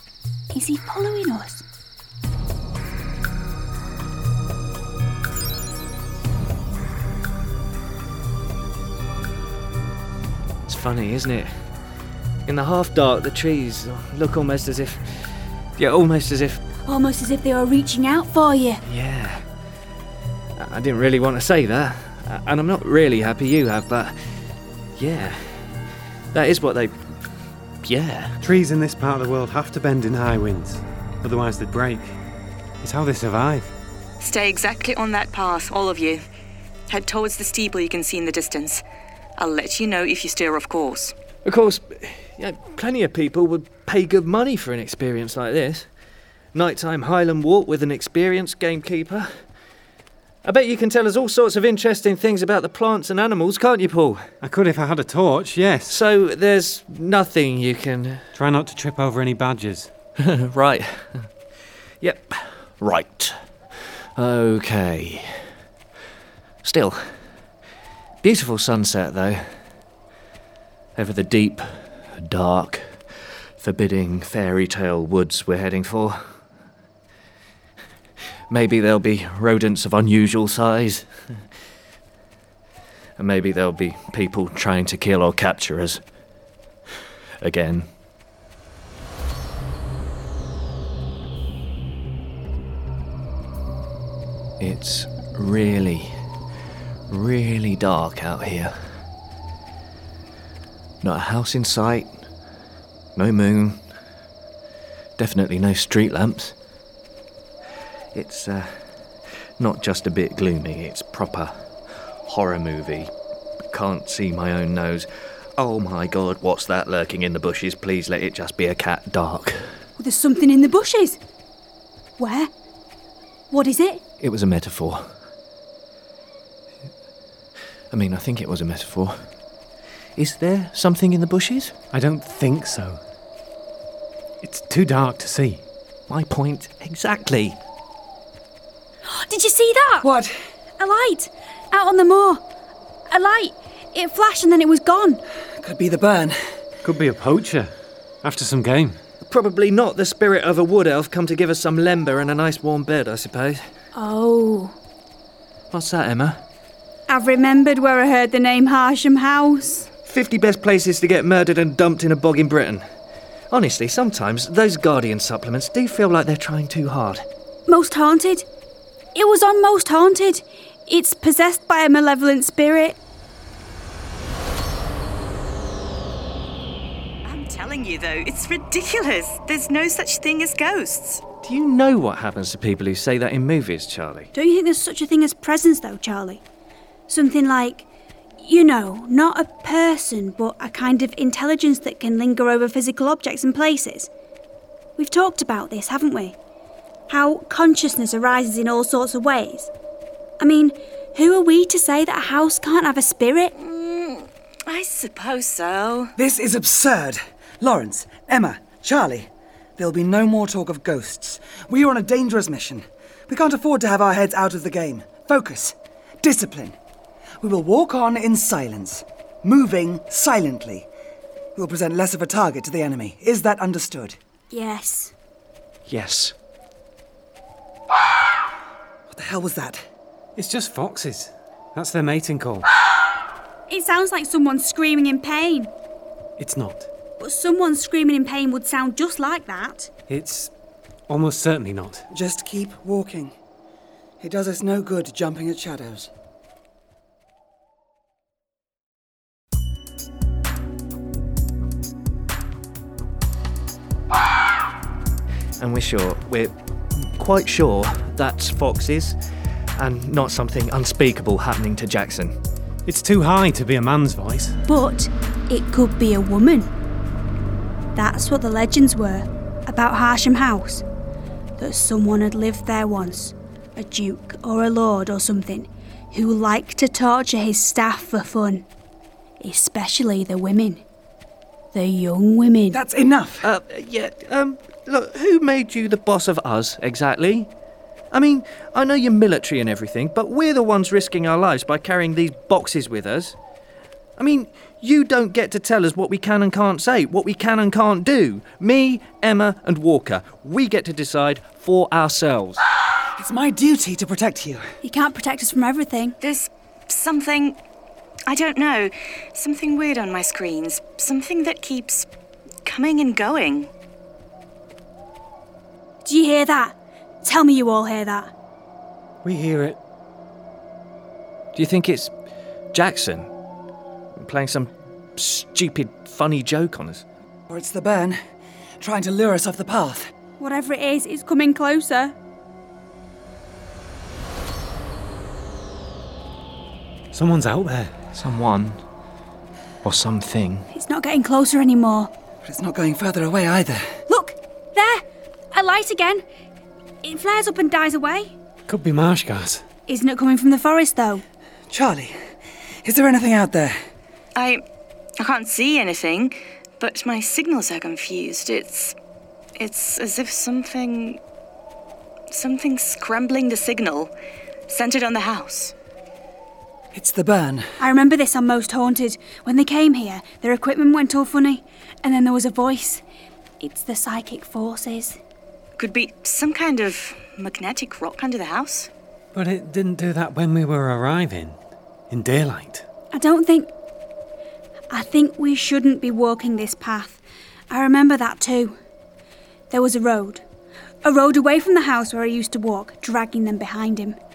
Is he following us? It's funny, isn't it? In the half dark, the trees look almost as if. Yeah, almost as if. Almost as if they were reaching out for you. Yeah. I I didn't really want to say that, and I'm not really happy you have, but. Yeah. That is what they. Yeah. Trees in this part of the world have to bend in high winds, otherwise they'd break. It's how they survive. Stay exactly on that path, all of you. Head towards the steeple you can see in the distance. I'll let you know if you steer off course. Of course, yeah, plenty of people would pay good money for an experience like this. Nighttime Highland walk with an experienced gamekeeper. I bet you can tell us all sorts of interesting things about the plants and animals, can't you, Paul? I could if I had a torch, yes. So there's nothing you can. Try not to trip over any badgers. right. Yep. Right. Okay. Still, beautiful sunset though. Over the deep, dark, forbidding fairy tale woods we're heading for. Maybe there'll be rodents of unusual size. And maybe there'll be people trying to kill or capture us. Again. It's really, really dark out here. Not a house in sight, no moon, definitely no street lamps. It's uh, not just a bit gloomy, it's proper horror movie. Can't see my own nose. Oh my god, what's that lurking in the bushes? Please let it just be a cat dark. Well, there's something in the bushes. Where? What is it? It was a metaphor. I mean, I think it was a metaphor. Is there something in the bushes? I don't think so. It's too dark to see. My point exactly. Did Did you see that? What? A light out on the moor. A light. It flashed and then it was gone. Could be the burn. Could be a poacher. After some game. Probably not the spirit of a wood elf come to give us some lembas and a nice warm bed, I suppose. Oh. What's that, Emma? I've remembered where I heard the name Harsham House. 50 best places to get murdered and dumped in a bog in Britain. Honestly, sometimes those Guardian supplements do feel like they're trying too hard. Most Haunted. It was on Most Haunted. It's possessed by a malevolent spirit. I'm telling you, though, it's ridiculous. There's no such thing as ghosts. Do you know what happens to people who say that in movies, Charlie? Don't you think there's such a thing as presence, though, Charlie? Something like, you know, not a person, but a kind of intelligence that can linger over physical objects and places. We've talked about this, haven't we? How consciousness arises in all sorts of ways. I mean, who are we to say that a house can't have a spirit? Mm, I suppose so. This is absurd. Lawrence, Emma, Charlie. There'll be no more talk of ghosts. We are on a dangerous mission. We can't afford to have our heads out of the game. Focus. Discipline. We will walk on in silence, moving silently. We'll present less of a target to the enemy. Is that understood? Yes. Yes. What the hell was that? It's just foxes. That's their mating call. It sounds like someone screaming in pain. It's not. But someone screaming in pain would sound just like that. It's almost certainly not. Just keep walking. It does us no good jumping at shadows. And we're sure, we're quite sure that's foxes and not something unspeakable happening to Jackson. It's too high to be a man's voice. But it could be a woman. That's what the legends were about Harsham House. That someone had lived there once, a duke or a lord or something, who liked to torture his staff for fun. Especially the women. The young women. That's enough. Uh, yeah, um, look, who made you the boss of us, exactly? I mean, I know you're military and everything, but we're the ones risking our lives by carrying these boxes with us. I mean, you don't get to tell us what we can and can't say, what we can and can't do. Me, Emma, and Walker, we get to decide for ourselves. It's my duty to protect you. You can't protect us from everything. There's something. I don't know. Something weird on my screens. Something that keeps coming and going. Do you hear that? Tell me you all hear that. We hear it. Do you think it's Jackson playing some stupid, funny joke on us? Or it's the burn, trying to lure us off the path. Whatever it is, it's coming closer. Someone's out there. Someone. Or something. It's not getting closer anymore. But it's not going further away either. Look! There! A light again. It flares up and dies away. Could be marsh gas. Isn't it coming from the forest, though? Charlie, is there anything out there? I. I can't see anything, but my signals are confused. It's. It's as if something. Something's scrambling the signal, centered on the house. It's the burn. I remember this on Most Haunted. When they came here, their equipment went all funny, and then there was a voice. It's the psychic forces. Could be some kind of magnetic rock under the house. But it didn't do that when we were arriving. In daylight. I don't think. I think we shouldn't be walking this path. I remember that too. There was a road. A road away from the house where I used to walk, dragging them behind him.